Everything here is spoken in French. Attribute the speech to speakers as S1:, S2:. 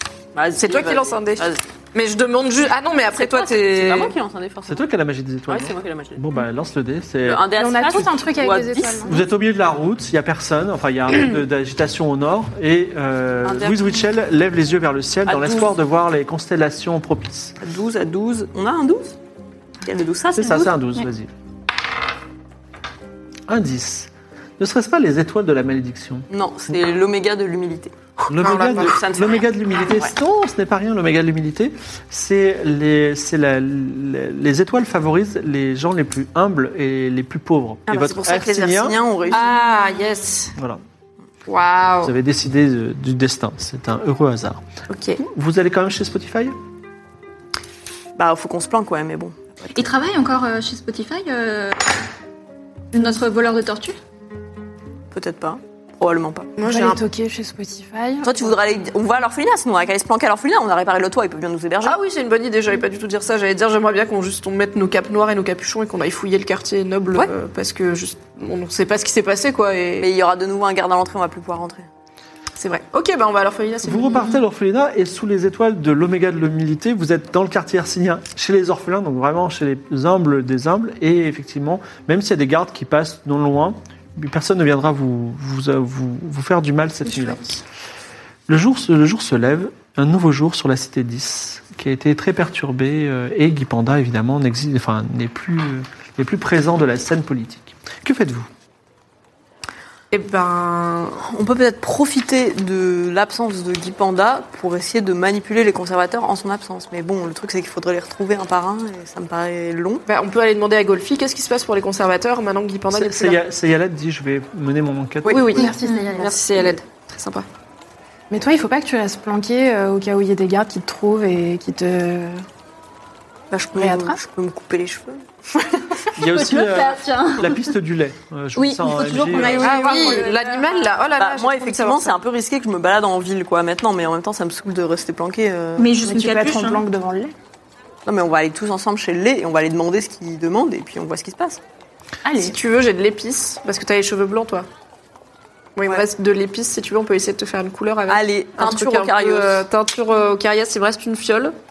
S1: Vas-y,
S2: C'est toi qui
S1: vas-y.
S2: lance un dé.
S1: Vas-y.
S2: Mais je demande juste. Ah non, mais après toi,
S1: toi, C'est
S2: t'es.
S1: pas moi qui lance un dé,
S3: C'est
S1: forcément.
S3: toi qui as la magie des étoiles.
S1: Ouais, c'est moi qui l'ai mangé.
S3: Bon, bah lance le dé. C'est...
S1: Un dé à
S4: Et on a
S1: six
S4: tout
S1: faces
S4: un truc
S1: ou à
S4: avec les
S1: dix.
S4: étoiles. non
S3: Vous êtes au milieu de la route, il n'y a personne, enfin il y a un peu de- d'agitation au nord, et euh,
S1: Un verre.
S3: Louise Witchell lève les yeux vers le ciel
S1: À
S3: dans l'espoir de voir les constellations propices.
S1: À 12, à 12. On a un 12 Quel le 12 Ça,
S3: C'est
S1: le
S3: ça,
S1: 12.
S3: c'est un 12, vas-y. Un 10. Ne serait-ce pas les étoiles de la malédiction
S1: Non, c'est l'oméga de l'humilité.
S3: L'oméga de,
S1: ça ne fait
S3: l'oméga de l'humilité,
S1: Ouais.
S3: non, ce n'est pas rien, l'oméga de l'humilité, c'est les, c'est la- les- les étoiles favorisent les gens les plus humbles et les plus pauvres.
S1: Ah
S3: et
S1: bah, c'est pour ça que les
S3: Hercynien-
S1: Hercyniens ont réussi.
S2: Ah, yes.
S3: voilà,
S2: Waouh.
S3: vous avez décidé de- du destin, c'est un heureux hasard.
S2: Ok.
S3: Vous allez quand même chez Spotify
S1: Bah, faut qu'on se plante, ouais, mais bon.
S5: Il travaille encore euh, chez Spotify, euh, notre voleur de tortues
S1: Peut-être pas. Probablement pas.
S4: On
S2: Moi,
S4: va
S2: j'ai
S4: les
S2: un.
S4: toquer chez Spotify.
S1: Toi, tu voudrais aller. On va à l'orphelinat, sinon, on va qu'aller se planquer à l'orphelinat. On a réparé le toit, il peut bien nous héberger.
S2: Ah oui, c'est une bonne idée. J'allais pas du tout dire ça. J'allais dire, j'aimerais bien qu'on juste on mette nos capes noires et nos capuchons et qu'on aille fouiller le quartier noble
S1: Ouais.
S2: euh, parce que juste on ne sait pas ce qui s'est passé quoi. Et
S1: Mais il y aura de nouveau un garde à l'entrée, on va plus pouvoir rentrer.
S2: c'est vrai. Ok, bah on va à l'orphelinat. c'est
S3: Vous
S2: bon.
S3: repartez à l'orphelinat et sous les étoiles de l'Oméga de l'humilité, vous êtes dans le quartier hercynien, chez les orphelins, donc vraiment chez les humbles des humbles. Et effectivement, même s'il y a des gardes qui passent non loin, personne ne viendra vous, vous, vous, vous faire du mal cette nuit-là. Le jour, se- le jour se lève, un nouveau jour sur la cité 10, qui a été très perturbée, euh, et Guy Panda, évidemment, n'existe- enfin, n'est plus, euh, n'est plus présent de la scène politique. Que faites-vous
S2: Eh ben,
S1: On peut peut-être profiter de l'absence de Guy Panda pour essayer de manipuler les conservateurs en son absence. Mais bon, le truc, c'est qu'il faudrait les retrouver un par un et ça me paraît long.
S2: bah, on peut aller demander à Golfi qu'est-ce qui se passe pour les conservateurs maintenant que Guy Panda n'est
S3: C'est
S2: plus là.
S3: c'est Yalette dit, je vais mener mon enquête.
S2: Oui, oui.
S4: Merci, Nayel.
S2: Merci, c'est Yaled. Très sympa.
S4: Mais toi, il faut pas que tu laisses planquer euh, au cas où il y ait des gardes qui te trouvent et qui te.
S1: Bah, je, peux,
S4: Réattrape.
S1: je peux me couper les cheveux.
S3: Il y a aussi
S5: Tu peux
S3: euh,
S5: le faire, tiens.
S3: la piste du lait. Euh, je
S5: Oui,
S3: vous sens
S5: il faut
S3: en
S5: toujours
S3: MJ,
S5: qu'on
S3: euh,
S5: aille-
S2: Ah
S5: oui,
S2: oui,
S5: oui.
S2: l'animal là.
S1: Bah,
S2: Oh là là.
S1: moi,
S2: j'ai trop envie de
S1: effectivement,
S2: savoir
S1: c'est un peu risqué que je me balade en ville, quoi, maintenant. Mais en même temps, ça me saoule de rester planqué. euh.
S5: Mais juste
S4: Mais
S5: une
S4: tu peux être en
S5: capuche. hein.
S4: planque devant le lait.
S1: Non, mais on va aller tous ensemble chez le lait et on va aller demander ce qu'il demande et puis on voit ce qui se passe.
S2: ça. Si tu veux, j'ai de l'épice parce que t'as les cheveux blancs toi. Oui, il me
S1: Ouais.
S2: reste de l'épice. Si tu veux, on peut essayer de te faire une couleur avec.
S1: Allez,
S2: un
S1: teinture
S2: truc un
S1: au carios.
S2: peu, euh, teinture euh, au carios. Il me reste une fiole.